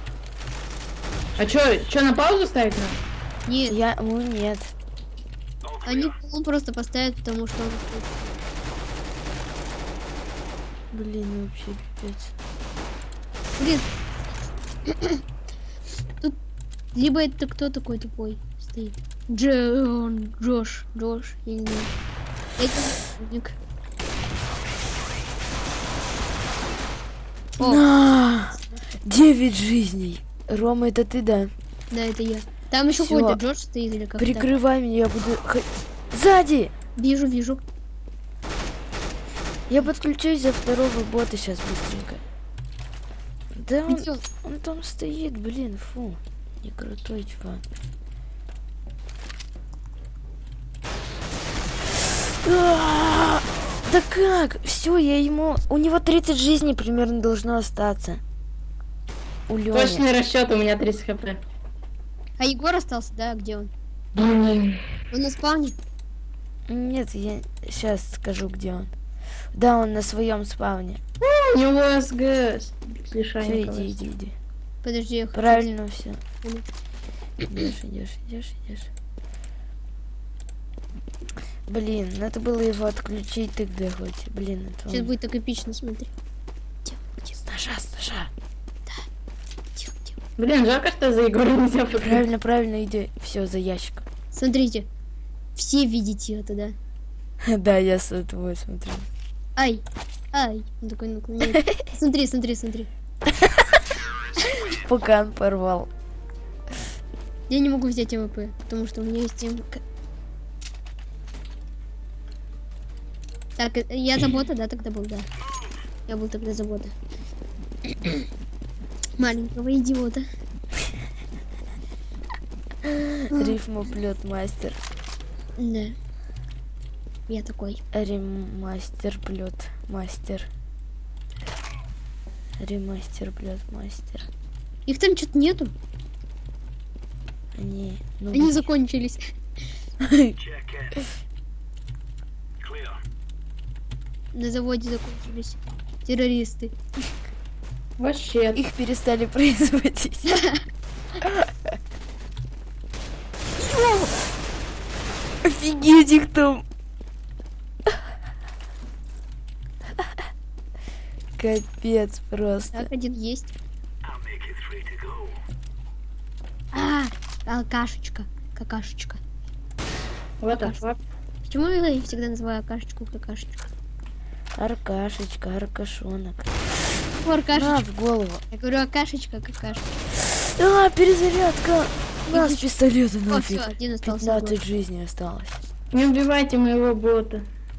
А что, что на паузу ставить надо? Нет, Я... Ну, нет. они он просто поставит, потому что он. Блин, вообще пипец. Блин. Тут либо это кто такой тупой стоит. Джон, Джош, Джош, я не знаю. Это О, На! Девять жизней. Рома, это ты, да? да, это я. Там еще какой-то Джордж стоит или как-то. Прикрывай меня, я буду... Сзади! Вижу, вижу. Я подключусь за второго бота сейчас быстренько. Да он, Идёт. он там стоит, блин, фу. Не крутой чувак. А, Да как? Все, я ему... У него 30 жизней примерно должно остаться. У Лёни. Точный расчет, у меня 30 хп. А Егор остался, да? Где он? Блин. Он на спавне? Нет, я сейчас скажу, где он. Да, он на своем спавне. У него СГС. Все, Лишайника. иди, иди, иди. Подожди, я хочу- Правильно все. Идешь, идешь, идешь, идешь. Блин, надо было его отключить тогда хоть. Блин, это Сейчас он. будет так эпично, смотри. Тихо, тихо, С ножа, с ножа. тихо, тихо. Блин, жалко, что за Егора нельзя поиграть. Правильно, правильно, иди. Все, за ящиком. Смотрите. Все видите это, да? Да, я с тобой смотрю. Ай, ай. Он такой наклоняется. Смотри, смотри, смотри. Пукан порвал. Я не могу взять АВП, потому что у меня есть МК. Так, э, я забота, да, тогда был, да. Я был тогда забота. Маленького идиота. Рифму плет мастер. Да. Я такой. Ремастер плет мастер. Ремастер плет мастер. Их там что-то нету. Они, ну, Они закончились. На заводе закончились. Террористы. Вообще. их перестали производить. Офигеть их там. Капец просто. Так, один есть. А, алкашечка. Какашечка. Вот так. Почему я их всегда называю алкашечку какашечку? Аркашечка, аркашонок. Ну, На, в голову. Я говорю алкашечка какашечка. А, перезарядка. На, с пистолета О, нафиг. все, один остался. 15 жизней осталось. Не убивайте моего бота.